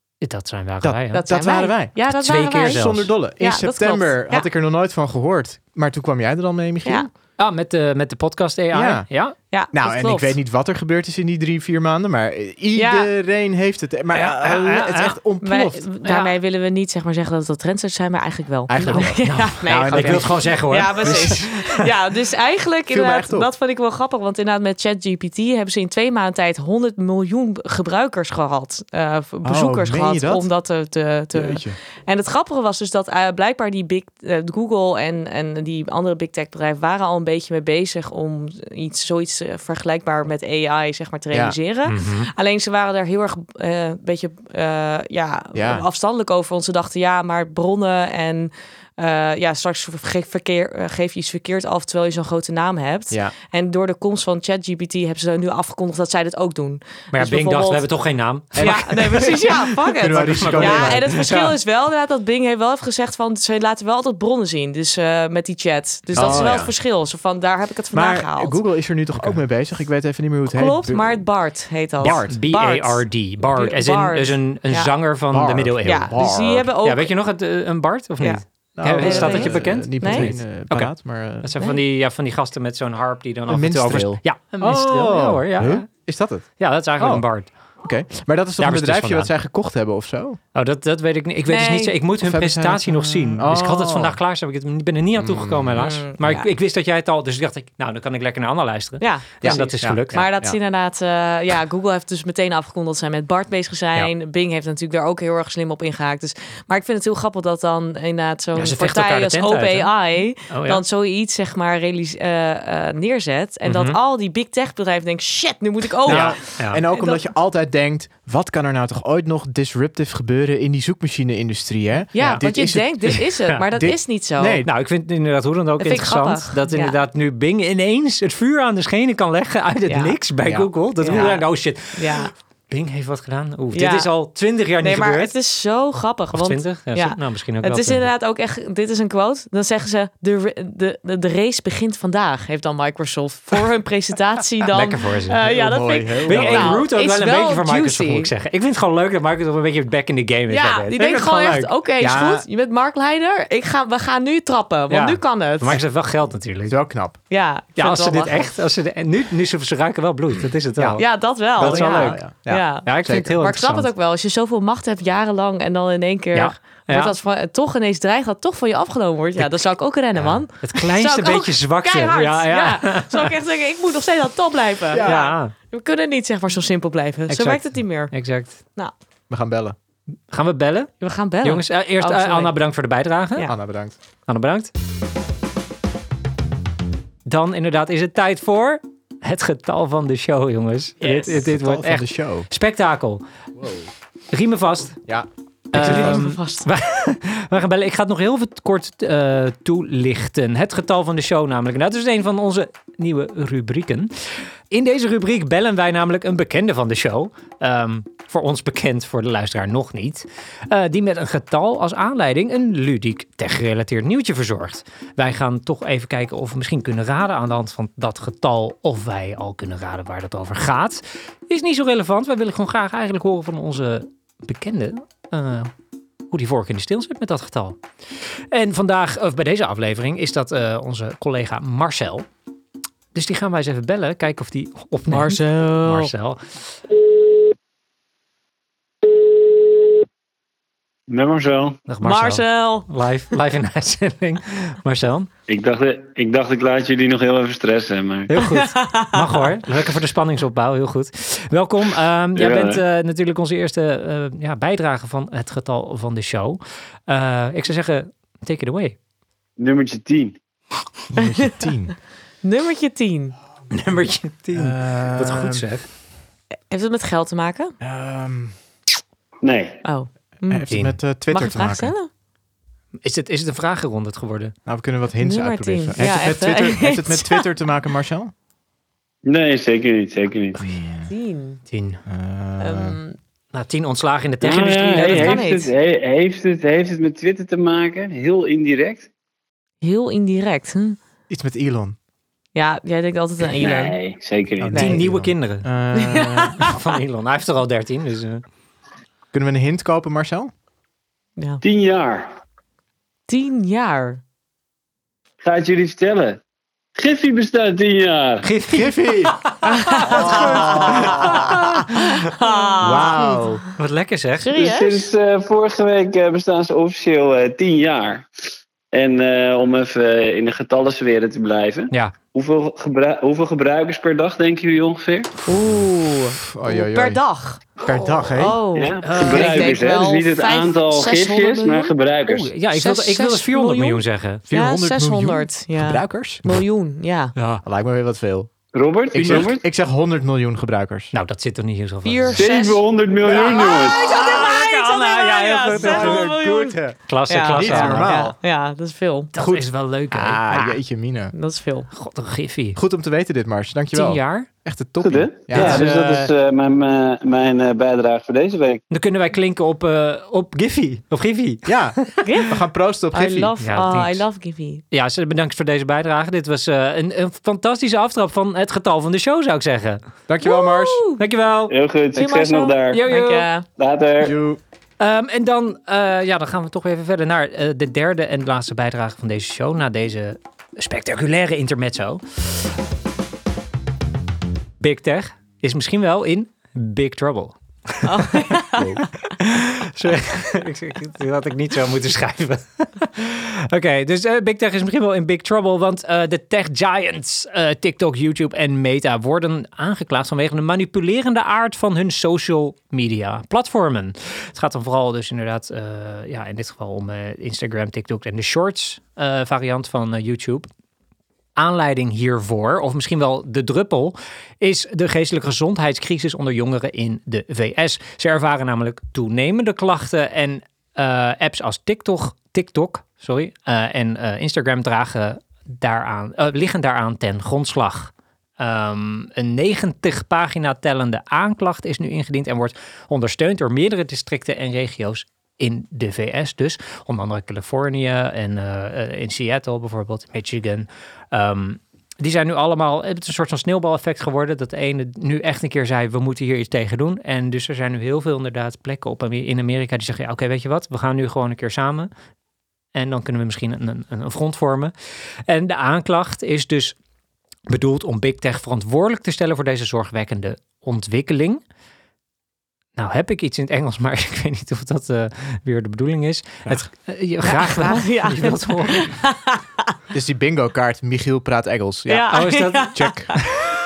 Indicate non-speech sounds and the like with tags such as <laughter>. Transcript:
Dat zijn waar Dat- wij. hè? Dat, zijn waren wij. Ja, dat Twee waren keer wij. zelf. Zelfs. Zonder dolle. In Ja, dat september klopt. had Ja. ik er nog nooit van gehoord. Maar toen kwam jij er dan mee, Michiel. Ja, Ah, met de, met de podcast AI. Ja. Ja. ja? ja, Nou, dat en ik klopt. weet niet wat er gebeurd is in die drie, vier maanden, maar eh, iedereen heeft het. Maar Ja, eh, ja, ja, het is ja. echt ontploft. Wij- daarmee willen we niet zeg maar, zeggen dat dat trendsetters zijn, maar eigenlijk wel. Eigenlijk <laughs> wel. Ja, nee, Nou, en grapje. Ik wil het gewoon zeggen hoor. Ja, precies. <laughs> Ja, dus eigenlijk <laughs> Viel mij inderdaad, echt op. dat vond ik wel grappig. Want inderdaad, met ChatGPT hebben ze in twee maanden tijd 100 miljoen gebruikers gehad. eh, bezoekers Oh, meen je gehad. dat? Om dat te, te, te- Jeetje. En het grappige was dus dat eh, blijkbaar die big, eh, Google en, en die andere big tech bedrijven waren al een beetje mee bezig om iets, zoiets eh, vergelijkbaar met AI zeg maar, te Ja. realiseren. Mhm. Alleen ze waren daar heel erg eh, een beetje eh, ja, Ja. afstandelijk over. Want ze dachten, ja, maar bronnen en eh, ja, straks ge- verkeer, eh, geef je iets verkeerd af terwijl je zo'n grote naam hebt. Ja. En door de komst van ChatGPT hebben ze nu afgekondigd dat zij dit ook doen. Maar ja, Bing dacht, Dus bijvoorbeeld- we hebben toch geen naam. ja, nee, precies. Ja, fuck Kunnen we het. risico nemen? Ja, en het verschil Ja. is wel inderdaad dat Bing heeft wel heeft gezegd van ze laten wel altijd bronnen zien. Dus eh, met die chat. Dus dat Oh, is wel ja. het verschil. Zo van daar heb ik het vandaan Maar gehaald. Google is er nu toch ook mee bezig? Ik weet even niet meer hoe het heet. Klopt, maar het Bart heet dat. Bard. B-A-R-D. Bard. Bard. Is een, is een, een Ja. zanger van de Bard. middeleeuwen. Ja, dus die hebben ook Ja, weet je nog het, eh, een Bart of niet? Ja. Hè, dat staat dat eh, je bekend? Niet Nee. meteen eh, paraat, maar... eh, Dat zijn van, die, ja, van die gasten met zo'n harp die dan Een af en toe over... minstreel. Oh. Ja, een minstreel. Ja hoor, ja. Huh? Is dat het? Ja, dat is eigenlijk Oh. een Bard. Oké. Maar dat is toch Daar een is het dus bedrijfje wat vandaan. zij gekocht hebben of zo? Oh, dat, dat weet ik niet. Ik weet dus Nee. niet zo. Ik moet hun hebben zij presentatie nog dat, eh, zien. Dus ik had het oh. vandaag klaarstaan. maar Ik het- ben er niet aan toegekomen helaas. Mm, Maar ja. ik, ik wist dat jij het al... Dus dacht ik, nou, dan kan ik lekker naar Anna luisteren. Ja, Ja, precies. dat is Ja. gelukt. Maar dat ja. is inderdaad, eh, ja, Google heeft dus meteen afgekondigd dat zij met Bart bezig zijn. Bing heeft natuurlijk daar ook heel erg slim op ingehaakt. Dus, maar ik vind het heel grappig dat dan inderdaad zo'n Ja, ze vechten partij elkaar als de tent uit, hè? OpenAI Oh, ja. dan zoiets zeg maar realis- eh, eh, neerzet. En dat al die big tech bedrijven denken, shit, nu moet ik over. Mhm. Ja, ja. En ook En omdat dat- je altijd denkt, wat kan er nou toch ooit nog disruptief gebeuren in die zoekmachine-industrie, hè? Ja, Ja. want Dit je is het. denkt, dit is het. <laughs> Ja, maar dat dit- is niet zo. Nee, Nou, ik vind het inderdaad hoe dan ook Oh. Dat vind ik interessant grappig. dat Ja. inderdaad nu Bing ineens het vuur aan de schenen kan leggen uit het Ja. niks bij Ja. Google. Dat Ja. Google denkt, oh shit, Ja. Bing heeft wat gedaan. Oeh, Ja. Dit is al twintig jaar nee niet maar gebeurd. het is zo grappig. Of want twintig? Ja, ja. zo- Nou, misschien ook Het wel is 20. inderdaad ook echt, dit is een quote. Dan zeggen ze, de, ra- de, de, de race begint vandaag, heeft dan Microsoft voor hun presentatie dan. <laughs> Lekker voor ze. Eh, ja, dat mooi, vind heel ik. Ben je Nou, één root ook is wel een wel beetje van Microsoft, juicy. moet ik zeggen. Ik vind het gewoon leuk dat Microsoft een beetje back in the game is. Ja, altijd. die Ik vind denkt het gewoon echt, leuk. oké, Ja. is goed. Je bent marktleider. Ik ga, we gaan nu trappen, want Ja. nu kan Maar het. Microsoft heeft wel geld dat is natuurlijk. wel knap. Ja, ik Ja, vind als ze het wel dit lachen. echt... Als ze de- en nu, nu ze, ze ruiken wel bloed, dat is het wel. Ja, dat wel. Oh. Dat is wel ja. leuk. Ja. Ja. Ja, ik vind het Zeker. heel Maar ik snap het interessant. ook wel. Als je zoveel macht hebt jarenlang en dan in één keer... Ja. Ja. Wordt dat van, toch ineens dreigt dat toch van je afgenomen wordt. Ja, dan zou ik ook rennen, man. Het kleinste Zou ik ook beetje zwak zijn. Keihard. Ja, ja. Zou ik echt zeggen, ik moet nog steeds aan top blijven. Ja. Ja, We kunnen niet zeg maar zo simpel blijven. Exact. Zo werkt het niet meer. exact. We gaan bellen. Gaan we bellen? We gaan bellen. Jongens, eh, eerst Oh, eh, sorry. Anna bedankt voor de bijdrage. Ja. Anna, bedankt. Anna bedankt. Dan inderdaad is het tijd voor het getal van de show, jongens. Dit, dit, dit Dit wordt wordt van echt de show. spektakel. Riemen vast. Ja. Ehm, Hou me vast. we gaan bellen. Ik ga het nog heel veel kort eh, toelichten. Het getal van de show namelijk. Nou, dat is een van onze nieuwe rubrieken. In deze rubriek bellen wij namelijk een bekende van de show. Ehm, voor ons bekend, voor de luisteraar nog niet. Eh, die met een getal als aanleiding een ludiek tech-gerelateerd nieuwtje verzorgt. Wij gaan toch even kijken of we misschien kunnen raden aan de hand van dat getal. Of wij al kunnen raden waar dat over gaat. Is niet zo relevant. Wij willen gewoon graag eigenlijk horen van onze bekende. eh, hoe die vork in de steel zit met dat getal. En vandaag, of bij deze aflevering, is dat eh, onze collega Marcel. Dus die gaan wij eens even bellen. Kijken of die opneemt. Marcel. Marcel. Met Marcel. Dag Marcel. Marcel. Live, live in de <laughs> uitzending. Marcel, Ik dacht, eh, ik dacht, ik laat jullie nog heel even stressen, maar... heel goed. Mag hoor. Lekker voor de spanningsopbouw. Heel goed. Welkom. Ehm, jij Ja, bent eh, natuurlijk onze eerste eh, ja, bijdrage van het getal van de show. Eh, ik zou zeggen, take it away. Nummertje 10. Nummertje <laughs> 10. Nummertje 10. Nummertje 10. Eh, Wat Ehm, goed zeg. Heeft het met geld te maken? ehm, Nee. Oh. hij heeft het Tien. met eh, Mag Twitter ik te vraag maken? stellen? Is het, is het een vragenronde geworden? Nou, we kunnen wat hints Nummer uitproberen. 10. Heeft, Ja, het met echt, hè? <laughs> Twitter, heeft het met Twitter te maken, Marcel? Nee, zeker niet, zeker niet. 10. 10. Eh, Ehm Nou, 10 ontslagen in de Ah, tech-industrie. ja, hè, dat hey, kan. hey. heeft, kan het, niet. he- heeft, het, heeft het met Twitter te maken? Heel indirect? heel indirect. Hm. Iets met Elon. Ja, jij denkt altijd aan Elon. Nee, zeker niet. Oh, 10 Nee. nieuwe <laughs> kinderen Eh, van Elon. Hij heeft er al 13. Dus, eh, kunnen we een hint kopen, <laughs> Marcel? Ja. 10 jaar. Tien jaar. Ga het jullie vertellen. Giffy bestaat 10 jaar. Giffy! <laughs> Wauw. Wat lekker zeg. Dus Serieus? sinds eh, vorige week eh, bestaan ze officieel eh 10 jaar. En eh, om even eh, in de getallensferen te blijven. Ja. Hoeveel, gebru- hoeveel gebruikers per dag denken jullie ongeveer? Oeh. Oei, oei, oei. Per dag. Per dag, hè? Oh. Ja, ik denk gebruikers, hè? wel Dus niet het vijf- aantal 600 gifjes, maar miljoen. gebruikers. Oeh, ja, ik Zes- wilde, ik wilde zes 400 miljoen, miljoen? zeggen. Ja, 400 600. miljoen Ja. gebruikers? Miljoen, ja. Ja. Lijkt me weer wat veel. Robert? Ik zeg, Robert? ik zeg 100 miljoen gebruikers. Nou, dat zit er niet heel zoveel Vier, in. zes. 700 miljoen, Ah, jongens. Ah, Anna, ja, heel goed. Ja, 600 miljoen. goed, hè. Klasse, Ja, klasse. niet Anna. normaal. Ja, ja, dat is veel. Dat is wel leuk, hè? Ah, jeetje mina. Dat is veel. God, een giffie. Goed om te weten dit, Mars. 10 Dankjewel. jaar. Echt een Goed, toppie. hè? Ja, het dus dat eh, is eh, mijn, eh, mijn eh, bijdrage voor deze week. Dan kunnen wij klinken op, eh, op Giffy. Op Giffy. Ja, we Giffy. gaan proosten op I Giffy. love, Ja, dat oh, I is- love Giffy. Ja, ze- bedankt voor deze bijdrage. Dit was eh, een, een fantastische aftrap van het getal van de show, zou ik zeggen. Dankjewel, Mars. Dankjewel. Heel goed, Doei, succes Marcel. nog daar. Yo, yo. Dank je. Later. Joe. Ehm, en dan, eh, ja, dan gaan we toch weer even verder naar eh, de derde en laatste bijdrage van deze show. Na deze spectaculaire intermezzo. Big Tech is misschien wel in Big Trouble. <laughs> Sorry, <laughs> ik- ik- dat had ik niet zo moeten schrijven. Oké, dus eh, Big Tech is misschien wel in Big Trouble, want eh, de tech giants eh, TikTok, YouTube en Meta worden aangeklaagd vanwege de manipulerende aard van hun social media platformen. Het gaat dan vooral dus inderdaad, eh, ja, in dit geval om eh, Instagram, TikTok en de Shorts eh, variant van eh, YouTube. Aanleiding hiervoor, of misschien wel de druppel, is de geestelijke gezondheidscrisis onder jongeren in de VS. Ze ervaren namelijk toenemende klachten en eh, apps als TikTok, TikTok sorry, eh, en eh, Instagram dragen daaraan, eh, liggen daaraan ten grondslag. Ehm, een 90 pagina tellende aanklacht is nu ingediend en wordt ondersteund door meerdere districten en regio's in de VS. Dus onder andere Californië en eh, eh, in Seattle bijvoorbeeld, Michigan. Ehm, die zijn nu allemaal, het is een soort van sneeuwbaleffect geworden, dat de ene nu echt een keer zei, we moeten hier iets tegen doen. En dus er zijn nu heel veel inderdaad plekken op Amer- in Amerika die zeggen, ja, oké, weet je wat, we gaan nu gewoon een keer samen. En dan kunnen we misschien een, een, een front vormen. En de aanklacht is dus bedoeld om Big Tech verantwoordelijk te stellen voor deze zorgwekkende ontwikkeling. Nou heb ik iets in het Engels, <laughs> maar ik weet niet of dat eh, weer de bedoeling is. Het, eh, je- graag wel. graag, ja. Je wilt horen. Dus die bingo kaart, Michiel praat Engels. Ja, Ja. Oh, is dat- check.